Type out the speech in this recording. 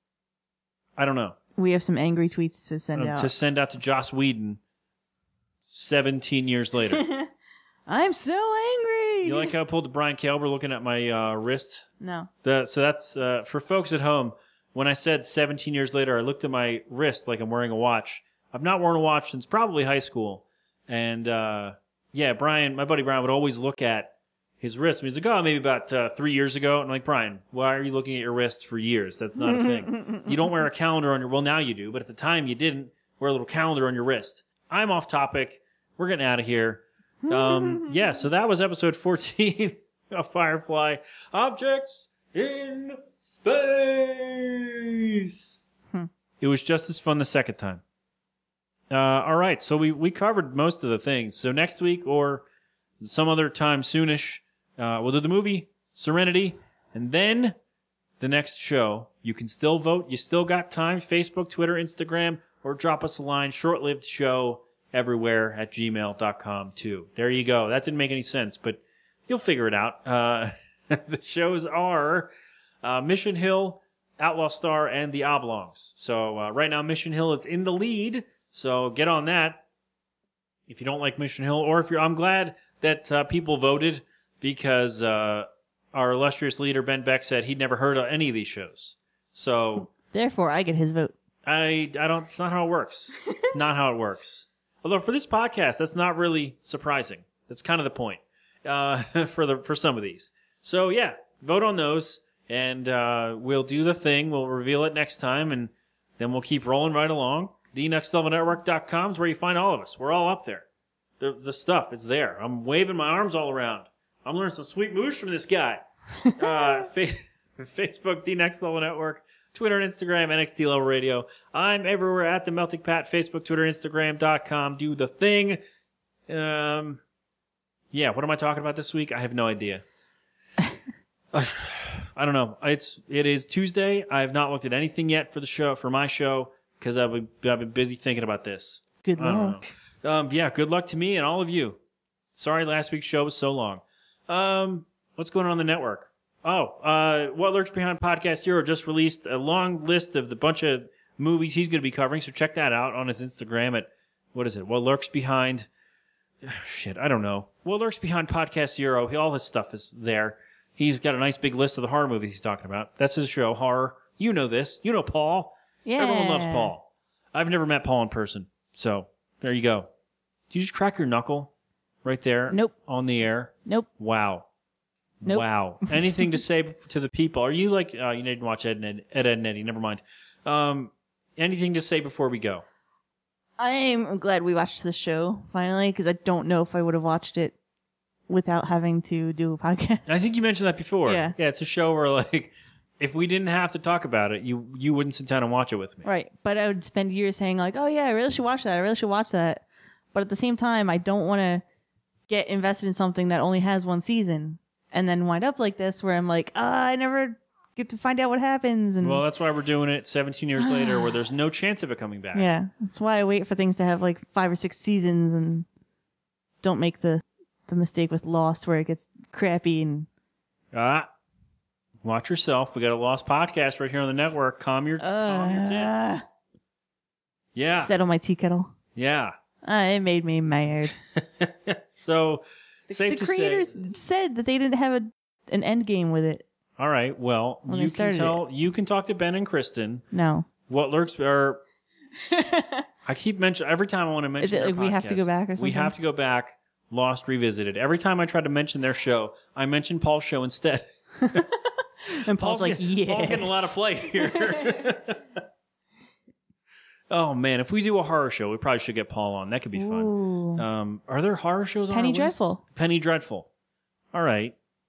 I don't know. We have some angry tweets to send Um, out. to send out to Joss Whedon, seventeen years later. I'm so angry. you like how I pulled the Brian Calber looking at my uh, wrist no. The, so that's uh, for folks at home. When I said 17 years later, I looked at my wrist like I'm wearing a watch. I've not worn a watch since probably high school. And uh, yeah, Brian, my buddy Brian would always look at his wrist. And he's like, oh, maybe about uh, three years ago. And I'm like, Brian, why are you looking at your wrist for years? That's not a thing. you don't wear a calendar on your, well, now you do, but at the time you didn't wear a little calendar on your wrist. I'm off topic. We're getting out of here. Um, yeah, so that was episode 14 of Firefly Objects in Space. It was just as fun the second time. Uh, all right, so we, we covered most of the things. So next week or some other time soonish, uh, we'll do the movie Serenity, and then the next show. You can still vote. You still got time. Facebook, Twitter, Instagram, or drop us a line. Short lived show everywhere at gmail.com too. There you go. That didn't make any sense, but you'll figure it out. Uh, the shows are uh, Mission Hill, Outlaw Star, and The Oblongs. So uh, right now, Mission Hill is in the lead. So get on that. If you don't like Mission Hill, or if you're, I'm glad that uh, people voted because uh, our illustrious leader Ben Beck said he'd never heard of any of these shows. So Therefore, I get his vote. I I don't. It's not how it works. It's not how it works. Although for this podcast, that's not really surprising. That's kind of the point uh, for the for some of these. So yeah, vote on those, and uh, we'll do the thing. We'll reveal it next time, and then we'll keep rolling right along. TheNextLevelNetwork.com is where you find all of us. We're all up there. The the stuff is there. I'm waving my arms all around. I'm learning some sweet moves from this guy uh, fa- Facebook, The Next Level Network, Twitter and Instagram, NXT Level Radio. I'm everywhere at the Melting Pat, Facebook, Twitter, Instagram.com. Do the thing. Um, yeah, what am I talking about this week? I have no idea. I don't know. It's it is Tuesday. I have not looked at anything yet for the show for my show because I've been, I've been busy thinking about this. Good I don't luck. know. Um, yeah, good luck to me and all of you. Sorry last week's show was so long. Um, what's going on, on the network? Oh, uh, What Lurks Behind Podcast Hero just released a long list of the bunch of movies he's going to be covering, so check that out on his Instagram at what is it? What lurks behind? Shit, I don't know. What lurks behind Podcast Zero? He- All his stuff is there. He's got a nice big list of the horror movies he's talking about. That's his show, horror. You know this. You know Paul. Yeah. Everyone loves Paul. I've never met Paul in person, so there you go. Did you just crack your knuckle right there? Nope. On the air. Nope. Wow. Nope. Wow. Anything to say to the people? Are you like uh, you didn't watch Ed and Ed, Ed, Ed and Eddie? Never mind. Um, anything to say before we go? I'm glad we watched this show finally because I don't know if I would have watched it without having to do a podcast. I think you mentioned that before. Yeah. Yeah. It's a show where like if we didn't have to talk about it, you you wouldn't sit down and watch it with me. Right. But I would spend years saying like, "Oh yeah, I really should watch that. I really should watch that." But at the same time, I don't want to get invested in something that only has one season and then wind up like this where I'm like, "Ah, I never get to find out what happens." And Well, that's why we're doing it 17 years later, where there's no chance of it coming back. yeah, that's why I wait for things to have like 5 or 6 seasons and don't make the the mistake with Lost where it gets crappy and Ah, watch yourself. We got a lost podcast right here on the network. Calm your, calm your uh, tits. Yeah, settle my tea kettle. yeah. Uh, it made me mad. So safe the to creators say. said that they didn't have a, an end game with it. All right. Well, When they you can started tell. You can talk to Ben and Kristen. No. What lurks or I keep mentioning every time I want to mention. Is it their like we have to podcast, go back or We something? have to go back. Lost revisited. Every time I tried to mention their show, I mentioned Paul's show instead. And Paul's, like, getting, yeah. Paul's getting a lot of play here. oh man, if we do a horror show, we probably should get Paul on. That could be fun. Um, are there horror shows on Penny our list? Dreadful. Penny Dreadful. All right.